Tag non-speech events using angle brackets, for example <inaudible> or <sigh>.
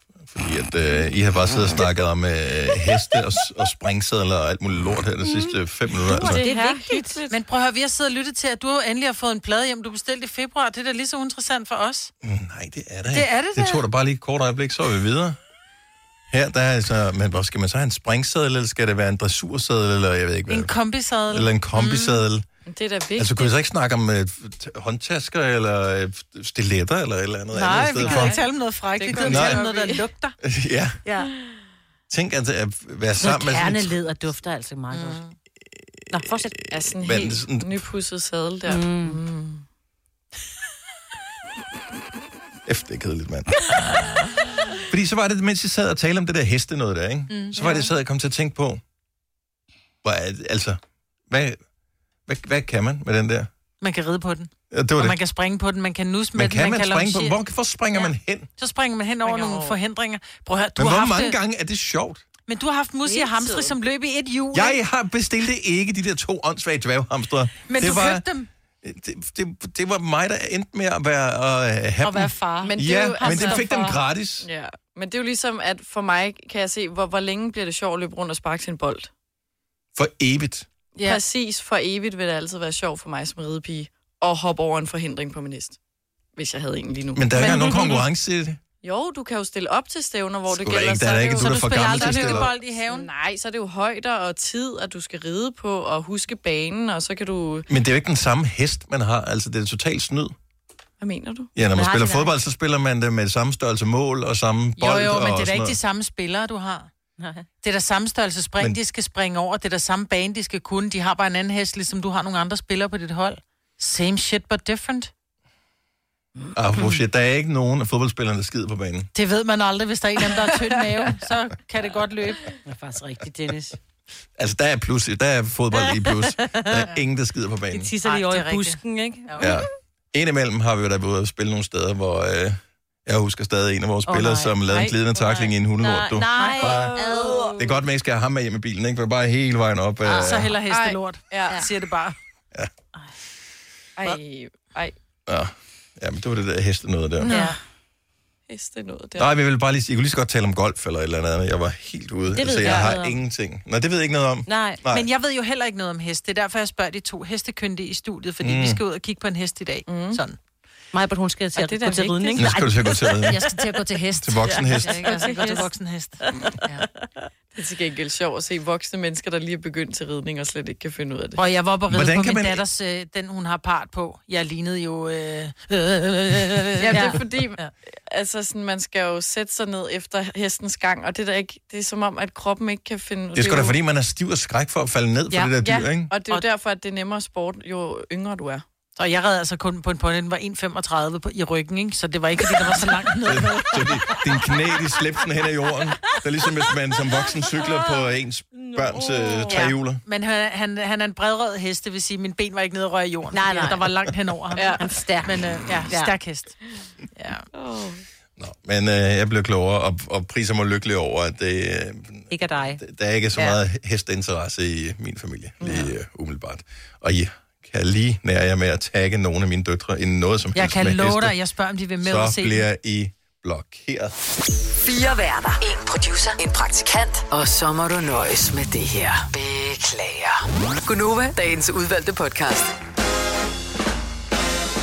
Fordi at, øh, I har bare siddet og snakket om øh, heste og, s- og springsedler og alt muligt lort her de sidste fem minutter. Altså. Mm. Det er vigtigt. Men prøv at høre, vi har siddet og lyttet til, at du endelig har fået en plade hjem, du bestilte i februar. Det er da lige så interessant for os. Nej, det er det. Det er det Det da. tog da bare lige et kort øjeblik, så er vi videre. Her, der er altså, men hvor skal man så have en springseddel, eller skal det være en dressurseddel, eller jeg ved ikke hvad? En kombisadel. eller en kombiseddel. Mm. Det er da vigtigt. Altså, kunne vi så ikke snakke om øh, t- håndtasker, eller øh, stiletter, eller et eller andet andet Nej, i vi stedet kan for? ikke tale om noget frækt. Vi Det kan kan tale vi om ikke. noget, der lugter. <laughs> ja, Ja. tænk at, at være Noget sammen med sådan et kerneled og dufter altså Mm. meget godt. Nå, fortsæt. Er sådan Men helt sådan- nypudset sadel der. Mm. Mm. F, det er kedeligt, mand. <laughs> Fordi så var det, mens jeg sad og talte om det der heste noget der, ikke? Mm, så var det, jeg sad og kom til at tænke på, Hvor, er- altså, hvad, hvad, hvad kan man med den der? Man kan ride på den. Ja, det var og det. man kan springe på den, man kan nusse med Men den. kan man springe på- longe- hvor- hvorfor springer man hen? Så springer man hen over nogle forhindringer. Prøv at høre, du Men har hvor haft, mange gange er det sjovt? Men du har haft Musi og Hele Hamstri, tiden. som løb i et hjul. Jeg ikke? har bestilte ikke de der to åndssvage dværghamstre. Men det du var, købte Altså, dem. Det, det, det var mig, der endte med at være, at have At være dem. far. Men Men det det ja, er jo- men altså, det fik dem for- gratis. Ja, men det er jo ligesom, at for mig kan jeg se, hvor, hvor længe bliver det sjovt at løbe rundt og sparke sin bold. For evigt. Ja. Præcis for evigt vil det altid være sjovt for mig som ridepige at hoppe over en forhindring på min hest. Hvis jeg havde en lige nu. Men der er ikke engang nogen konkurrence i det. Jo, du kan jo stille op til stævner, hvor det Sgu da gælder. ikke, der er da det ikke, jo- du er da for gammel til at stille op. i haven? Nej, så er det jo højder og tid, at du skal ride på og huske banen, og så kan du... Men det er jo ikke den samme hest, man har. Altså, det er totalt snyd. Hvad mener du? Ja, når man Nej, spiller nej. fodbold, så spiller man det med samme størrelse mål og samme Jo, bold. jo, men og det er da sådan ikke noget. de samme spillere, du har. Det er da samme størrelse spring, Men- men... de skal springe over. Det er da samme bane, de skal kunne. De har bare en anden hest, ligesom du har nogle andre spillere på dit hold. Same shit, but different. Ah, shit, der er ikke nogen af fodboldspillerne, der skider på banen. Det ved man aldrig, hvis der er en af dem, der har tynd mave. Så kan det godt løbe. Det er faktisk rigtigt, Dennis. Altså, der er, plus, der er fodbold i <laughs> plus. Der er ingen, der skider på banen. De tisser lige over i busken, ikke? Ja. Indimellem har vi jo da været ude og spille nogle steder, hvor... Øh, jeg husker stadig en af vores spillere, oh, som lavede en glidende takling i en hundelort. Du. nej. Bare- Det er godt, man ikke skal have ham med hjem i bilen, ikke? For Bare hele vejen op. Øh, Ja. Ah, Så heller hestelort, ja. siger det bare. Ej, ej. ja. ja, men det var det der heste noget der. Ja. Hest, det er noget der. Nej, vi ville bare lige, jeg kunne lige så godt tale om golf eller et eller andet, men jeg var helt ude. Det ved altså, jeg jeg ikke har noget om. ingenting. Nå, det ved jeg ikke noget om. Nej. Nej. Nej, men jeg ved jo heller ikke noget om heste. Det er derfor, jeg spørger de to hestekyndige i studiet, fordi Mm. mm. vi skal ud og kigge på en hest i dag. Mm. Sådan. Mig, hun skal til Og at det er gå da til vigtigt. ridning. Nu skal du til at gå <laughs> til ridning. Jeg skal til at gå til hest. Til voksenhest. Ja, jeg skal gå til voksenhest. Det er til gengæld sjovt at se voksne mennesker, der lige er begyndt til ridning og slet ikke kan finde ud af det. Og jeg var oppe og ride på min man... datters, øh, den hun har part på. Jeg lignede jo... Øh, øh, øh, <laughs> øh, Ja, det er fordi, altså sådan, man skal jo sætte sig ned efter hestens gang, og det er, da ikke, det er som om, at kroppen ikke kan finde... Det er sgu da, jo- fordi man er stiv og skræk for at falde ned for det der dyr, ja. ikke? og det er jo derfor, at det er nemmere sport, jo yngre du er. Og jeg red altså kun på en pony, den var 1,35 på, i ryggen, ikke? så det var ikke, fordi der var så langt ned. Så det, din knæ, de slæbte sådan hen ad jorden. Det er ligesom, hvis man som voksen cykler på ens børns øh, trehjuler. Men han, han, han er en bredrød hest, det vil sige, at mine ben var ikke nede og røre i jorden. Nej, fordi nej. Der var langt hen over ham. Ja. Han er stærk. Men øh, ja, Ja. stærk hest. Ja. Men øh, jeg blev klogere og, og priser mig lykkelig over, at det, øh, Ikke af dig. der ikke er så meget hesteinteresse i min familie lige øh, umiddelbart. Og I kan lige nære jer med at tagge nogle af mine døtre i noget som Jeg helst kan med love heste. dig, jeg spørger, om de vil med og så se den. bliver I blokeret. Fire værter. En producer. En praktikant. Og så må du nøjes med det her. Beklager. Gunova, dagens udvalgte podcast.